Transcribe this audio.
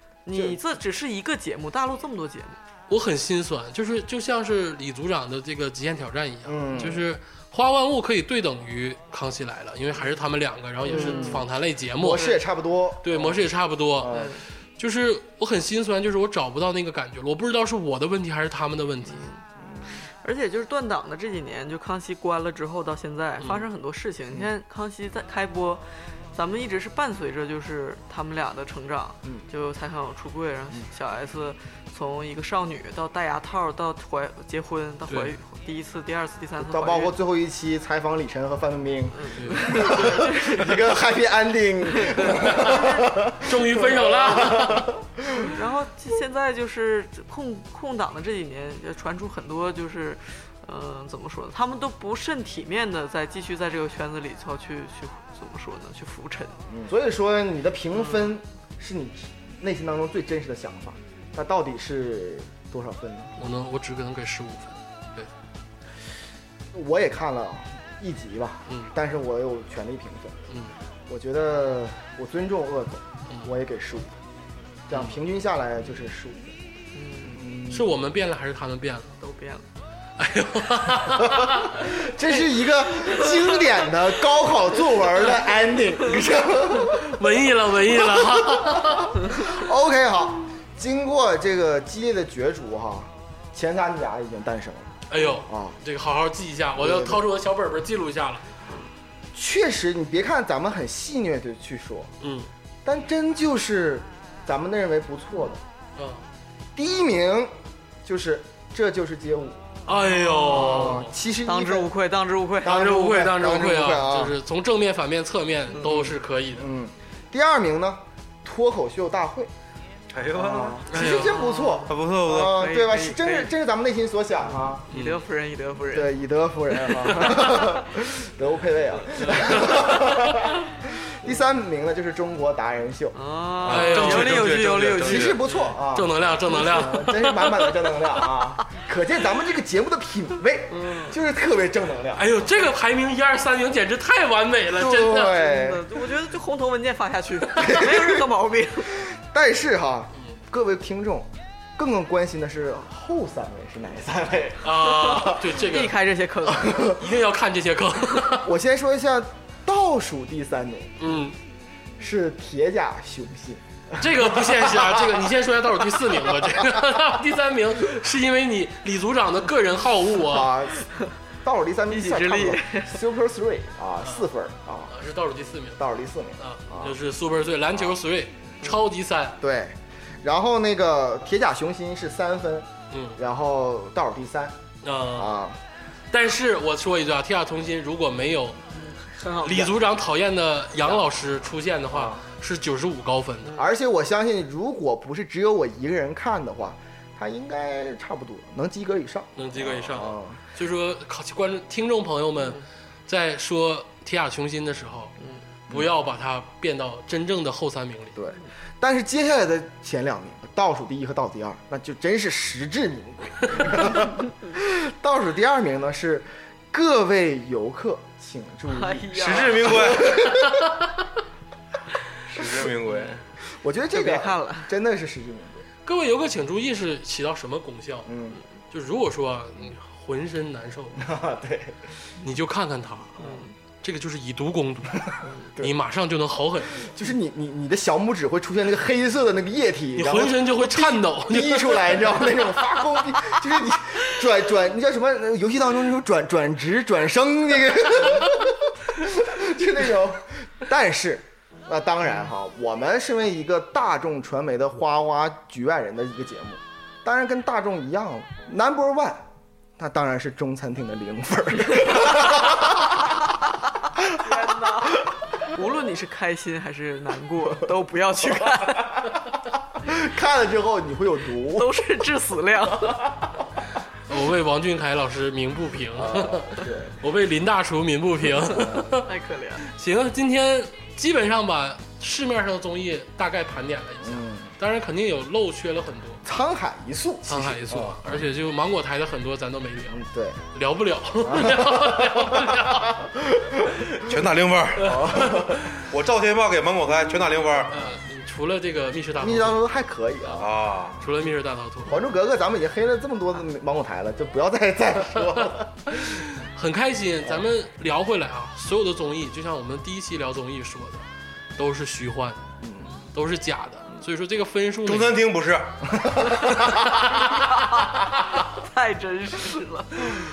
你这只是一个节目，大陆这么多节目，我很心酸，就是就像是李组长的这个《极限挑战》一样，嗯就是花万物可以对等于《康熙来了》，因为还是他们两个，然后也是访谈类节目，嗯模式也差不多，对模式也差不多。嗯就是我很心酸，就是我找不到那个感觉了，我不知道是我的问题还是他们的问题。嗯而且就是断档的这几年，就康熙关了之后到现嗯在，发生很多事情。你看康熙在开播，咱们一直是伴随着就是他们俩的成长，嗯就蔡康永出柜，然后小 S 从一个少女到戴牙套，到怀结婚，到怀孕，第一次、第二次、第三次到怀包孕括。最后一期采访李晨和范冰冰， 一个 happy ending， 终于分手了，然后现在就是空空档的这几年，也传出很多就是，嗯、怎么说呢？他们都不甚体面的在继续在这个圈子里头去去怎么说呢？去浮沉。嗯所以说你的评分是你内心当中最真实的想法，那到底是多少分呢？我能我只可能给十五分，我也看了一集吧，嗯但是我有权利评分，嗯，我觉得我尊重恶总，我也给十五分，这样平均下来就是十五分。是我们变了还是他们变了？哎都变了。 这是一个经典的高考作文 的 ending 你知道吗。文艺了，文艺 了， OK，好，经过这个激烈的角逐哈，前三甲已经诞生了哎呦，啊。这个好好记一下，我要掏出我的小本本记录一下了。确实，你别看咱们很戏谑的去说，嗯但真就是咱们认为不错的嗯，哦第一名，就是这就是街舞哎呦啊，，七十一哦当之无分。愧，当之无愧。当之无愧，当当之无之无愧愧啊就是从正面、反面、侧面都是可以的。嗯，第二名呢，脱口秀大会哎呦，啊，哎其呦实真不错还不错不错，啊，可以对吧？可以是真可是以真是咱们内心所想啊。以德服人，以德服人。对，以德服人 啊，德不配位啊。第三名呢，就是中国达人秀，啊哎，呦有理有据，有理有正其确据。实不错啊，呃正能量，正能量。 真是满满的正能量啊！可见咱们这个节目的品味，就是特别正能量。嗯哎呦，这个排名一二三名简直太完美了，真的。对，真的我觉得就红头文件发下去，没有任何毛病。但是哈，各位听众，更更关心的是后三位是哪三位？ 啊，对这个避开这些坑。一定要看这些坑。我先说一下倒数第三名 嗯，是铁甲雄心，这个不现实 啊。这个你先说一下倒数第四名 吧。这个第三名是因为你李组长的个人好恶啊。啊，倒数第三名，一己差之不力多 Super Three 啊，四分儿啊，啊，是倒数第四名倒数第四名。啊啊，就是 Super Three 篮球 Three 超级三，对，然后那个铁甲雄心是三分，嗯然后倒数第三啊。啊，但是我说一句啊，铁甲同心如果没有很好。李组长讨厌的杨老师出现的啊话，是九十五高分的。而且我相信，如果不是只有我一个人看的话，他应该差不多能及格以上。能及格以上。啊，所以说，考观众听众朋友们，在说铁甲雄心的时候，嗯不要把它变到真正的后三名里。对。但是接下来的前两名，倒数第一和倒数第二，那就真是实至名归。 倒数第二名呢是各位游客请注意，哎呀，实至名 归，实至名归。我觉得这就别个看了真的是实至名 归。各位游客请注意，是起到什么功效？嗯，就如果说啊你浑身难 受，对，你就看看它，嗯这个就是以毒 攻毒，你马上就能好很多，就是你你你的小拇指会出现那个黑色的那个液体，你然后浑身就会颤抖。 滴 出来，你知道吗？那种发光，就是你转转，那叫什么？呃游戏当中那种转转职、转生那个， 就那种。但是，那当然哈，我们身为一个大众传媒的花花局外人的一个节目，当然跟大众一样，Number One，那当然是中餐厅的零分儿。 天哪！无论你是开心还是难过，都不要去看， 看了之后你会有毒。 都是致死量。 我为王俊凯老师鸣不平，啊对， 我为林大厨鸣不平。太可怜了。行，今天基本上把市面上的综艺大概盘点了一下，嗯，当然肯定有漏缺了很多，沧海一粟，其实沧海一粟啊，而且就芒果台的很多咱都没聊，嗯，对，聊不 了，聊不了。全打零分儿。哦我赵天霸给芒果台全打零分儿呃，除了这个密室大逃密室当脱，中还可以啊。啊！除了密室大逃脱， 《还珠格格》咱们已经黑了这么多的芒果台了，就不要再再说了。很开心。咱们聊回来啊，所有的综艺，就像我们第一期聊综艺说的，都是虚幻的，嗯都是假的。所以说这个分数中呢，餐厅不是，太真实了，